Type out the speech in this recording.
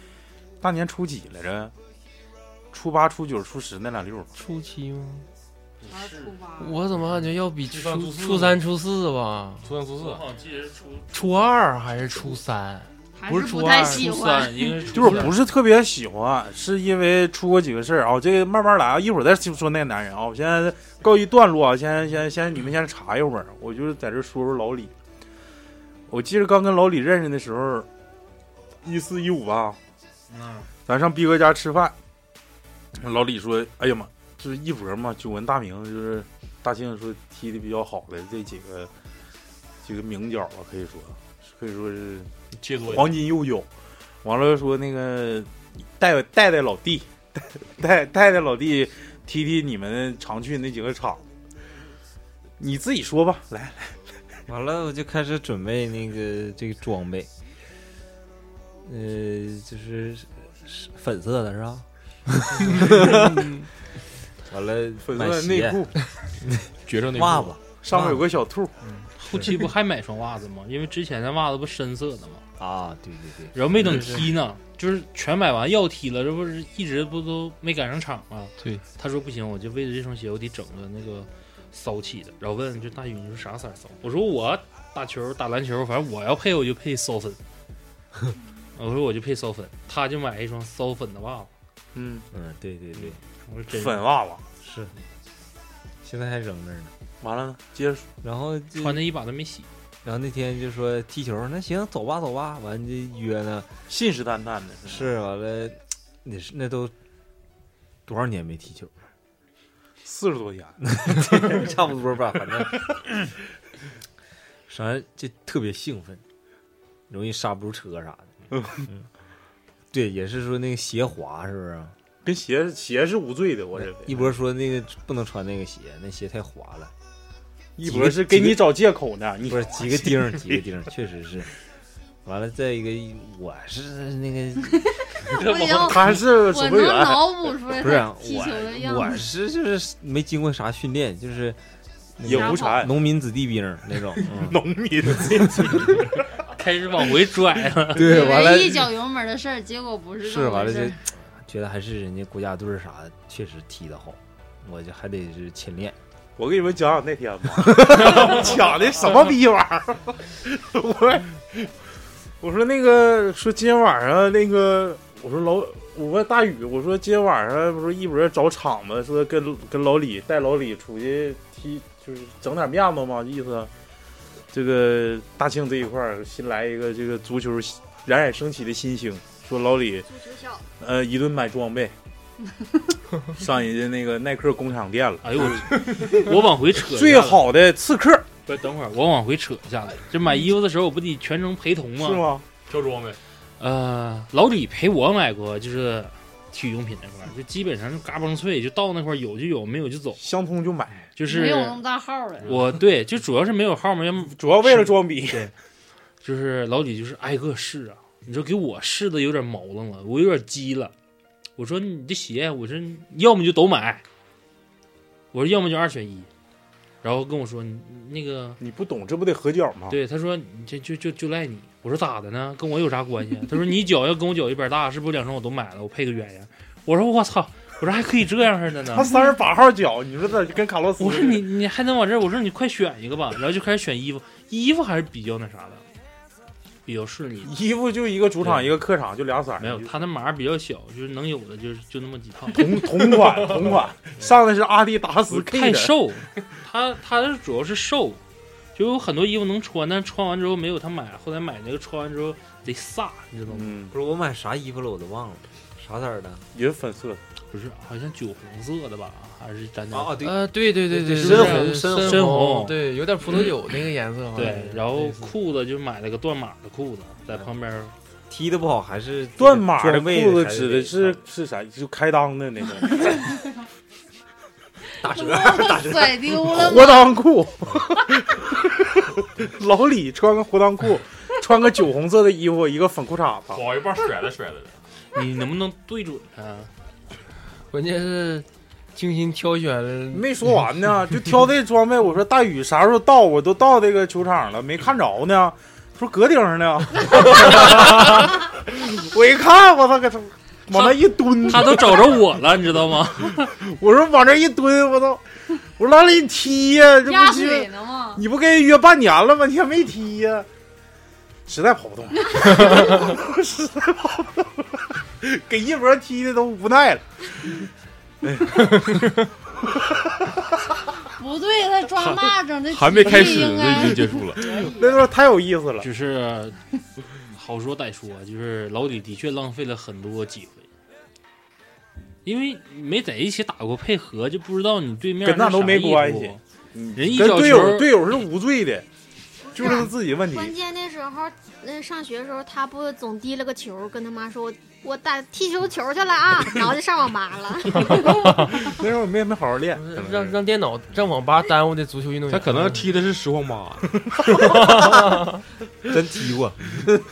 大年初几来着？初八、初九、初十那俩六，初七吗？啊初八，我怎么感觉要比初初三初四初三、初四吧，初三初四我，好像记得是初初二还是初三？还不是是初不太二喜初欢。三，应该是 就是初三不是特别喜欢，是因为出过几个事儿啊、这个慢慢来啊，一会儿再说那个男人啊。我现在告一段落啊，先先先你们先查一会儿，我就是在这说说老李。我记得刚跟老李认识的时候，一四一五吧，嗯咱上逼哥家吃饭，老李说：“哎呀妈，就是一博嘛，久闻大名，就是大庆说踢的比较好的这几个几个名角啊，可以说可以说是切磋一下黄金右脚。完了说那个带带带老弟， 带带带老弟踢踢你们常去那几个场，你自己说吧，来，完了我就开始准备那个这个装备，呃，就是是粉色的是吧？ 嗯完了，粉买色鞋内、裤 决胜那袜子上面有个小兔，后期不还买双袜子吗？因为之前的袜子不深色的吗？啊，对对对，然后没等踢呢，就是全买完要踢了，这不是一直不都没赶上场吗？对，他说不行，我就为了这双鞋，我得整个那个骚气的。然后问就大宇，你说啥色儿骚？我说我打球打篮球，反正我要配我就配骚 粉。我说我就配骚粉，他就买一双骚粉的袜子。嗯，嗯，对对对，我说真粉袜子。是，现在还扔那儿呢。完了呢，接着说，然后就穿那一把都没洗。然后那天就说踢球，那行走吧走吧，完就约呢，信誓旦旦的是完了，那是那都多少年没踢球， 四十多天，差不多吧，反正， 啥就特别兴奋，容易刹不住车啥的。嗯，对，也是说那个鞋滑是不是？跟鞋鞋是无罪的，我认为。一博说那个不能穿那个鞋，那鞋太滑了。一博是给你找借口呢，你不是几个钉儿，几个钉儿，确实是。完了，再一个，我是那个 不行，他是守我门能员，脑补出来 不是他啊踢球的样我，我子。是就是没经过啥训练，就是也无啥产农民子弟兵儿那种。嗯、农民，开始往回拽了。对，完了以为一脚油门的事儿，结果不是这是么完回了事就儿。觉得还是人家国家队儿啥的确实踢得好，我就还得是勤练。我给你们讲讲那天吧，讲的什么逼玩意儿？ 我我说那个说今天晚上那个我说老我问大宇我说今天晚上不是一博找场子说跟跟老李带老李出去踢就是整点面子嘛意思。这个大庆这一块儿新来一个这个足球冉冉升起的新星，说老李足球小子呃一顿买装备，上人家那个耐克工厂店了。哎呦我， 我往回扯一下子。最好的刺客不是，等会儿我往回扯一下子。这买衣服的时候，我不得全程陪同吗？是？吗？挑装呗，呃，老李陪我买过，就是体育用品那块儿，就基本上就嘎嘣脆，就到那块儿有就有，没有就走，相通就买，就是没有那么大号 了。我对，就主要是没有号嘛，要么主要为了装逼。就是老李就是挨个试啊。你说给我试的有点毛愣了，我有点急了。我说你这鞋，我说你要么就都买，我说要么就二选一。然后跟我说你那个你不懂，这不得合脚吗？对，他说你这就就就赖你。我说咋的呢？跟我有啥关系啊？他说你脚要跟我脚一边大，是不是两双我都买了，我配个鸳鸯？我说我操，我说还可以这样式的呢他。三十八号脚，你说他跟卡洛斯？我说你你还能往这儿？我说你快选一个吧。然后就开始选衣服，衣服还是比较那啥的，比较顺利的。衣服就一个主场对一个客场，就俩色儿。没有，他那码儿比较小，就是能有的就是就那么几 套。同同款 同款，上的是阿迪达斯 K 太的，瘦，他他是主要是瘦，就有很多衣服能穿，但穿完之后没有他买，后来买那个穿完之后贼飒，你知道吗？嗯，不是我买啥衣服了，我都忘了，啥色儿的？也是粉色的。不是，好像酒红色的吧，还是咱家啊啊，对，呃，对对对对，对对深红深深深红红，对，有点葡萄酒那个颜色。啊好像对是，然后类似嗯裤子就买了个断码的裤子，在旁边儿踢的不好还是断码的装备裤子还指的得是是啥？就开裆的那个 打折，甩丢了活吗？裆裤。 老李穿个活裆裤，穿个酒红色的衣服，一个粉裤衩子。跑一半甩了甩了的，你能不能对准 啊？关键是精心挑选了，没说完呢，就挑这装备。我说大宇啥时候到？我都到这个球场了，没看着呢。说搁顶上呢。 我一看，我操，给他往那一蹲，他都找着我了，你知道吗？ 我说往这一蹲，我操，我说老李你踢呀、这压不水是 呢吗？你不跟人约半年了吗？你还没踢呀、实在跑不动， 实在跑不动，给一博踢的都无奈了。不对，他抓蚂蚱那还没开体始力应该就已经结束了，那时候太有意思了，就是好说歹说，就是老李的确浪费了很多机会，因为没在一起打过配合，就不知道你对面跟那是啥都没意图关系人人一跟脚队球友儿队友是无罪的，就是他自己问题。关键那时候，那上学的时候，他不总提了个球，跟他妈说：“我我打踢球球去了啊！”然后就上网吧了。 那时候没没好好练，可能是让让电脑让网吧耽误的足球运动他员。可能踢的是实况八，啊 真踢过，